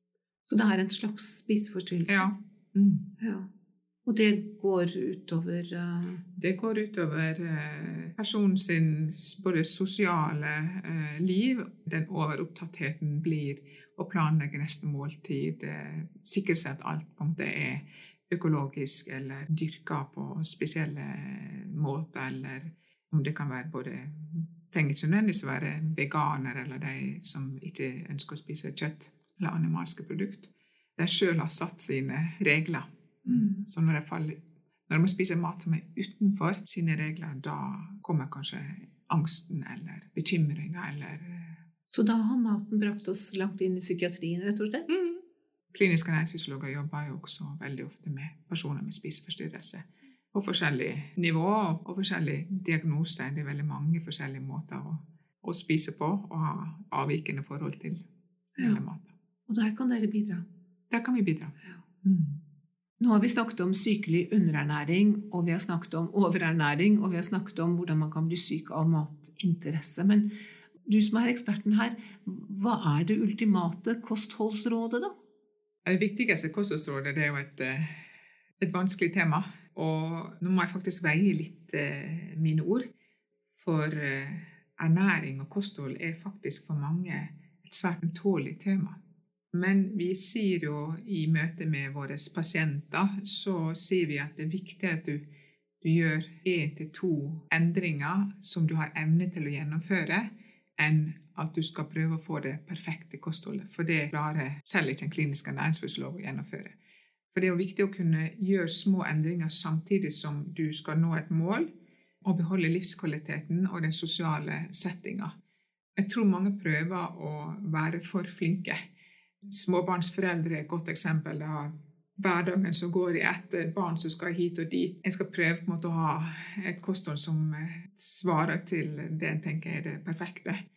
Så det er en slags spiseforstyrrelse? Ja. Mm. ja. Og det går utover uh... Det går utover uh, personens både sosiale uh, liv. Den overopptattheten blir å planlegge neste måltid, sikre seg at alt på en måte er økologisk eller dyrka på spesielle måter, eller om det kan være både trenger ikke nødvendigvis være veganer eller de som ikke ønsker å spise kjøtt eller animalske produkter. De sjøl har satt sine regler Mm. Så når jeg faller når man spiser mat som er utenfor sine regler, da kommer kanskje angsten eller bekymringa eller eh, Så da har maten brakt oss langt inn i psykiatrien, rett og slett? Mm. Kliniske næringsfysiologer jobber jo også veldig ofte med personer med spiseforstyrrelse. På forskjellig nivå og forskjellige diagnoser. Det er veldig mange forskjellige måter å, å spise på og ha avvikende forhold til ja. maten. Og der kan dere bidra? Der kan vi bidra. Ja. Mm. Nå har vi snakket om sykelig underernæring, og vi har snakket om overernæring, og vi har snakket om hvordan man kan bli syk av matinteresse. Men du som er eksperten her, hva er det ultimate kostholdsrådet, da? Det viktigste kostholdsrådet det er jo et, eh, et, vanskelig tema. Og nå må jeg faktisk veie litt eh, mine ord. For eh, ernæring og kosthold er faktisk for mange et svært ømtålig tema. Men vi sier jo i møte med våre pasienter så sier vi at det er viktig at du, du gjør én til to endringer som du har evne til å gjennomføre, enn at du skal prøve å få det perfekte kostholdet. For det klarer selv ikke en klinisk ernæringsfysiolog å gjennomføre. For det er jo viktig å kunne gjøre små endringer samtidig som du skal nå et mål og beholde livskvaliteten og den sosiale settinga. Jeg tror mange prøver å være for flinke Småbarnsforeldre er et godt eksempel. Det hverdagen som går i ett, barn som skal hit og dit. En skal prøve på en måte å ha et kosthold som eh, svarer til det en tenker er det perfekte.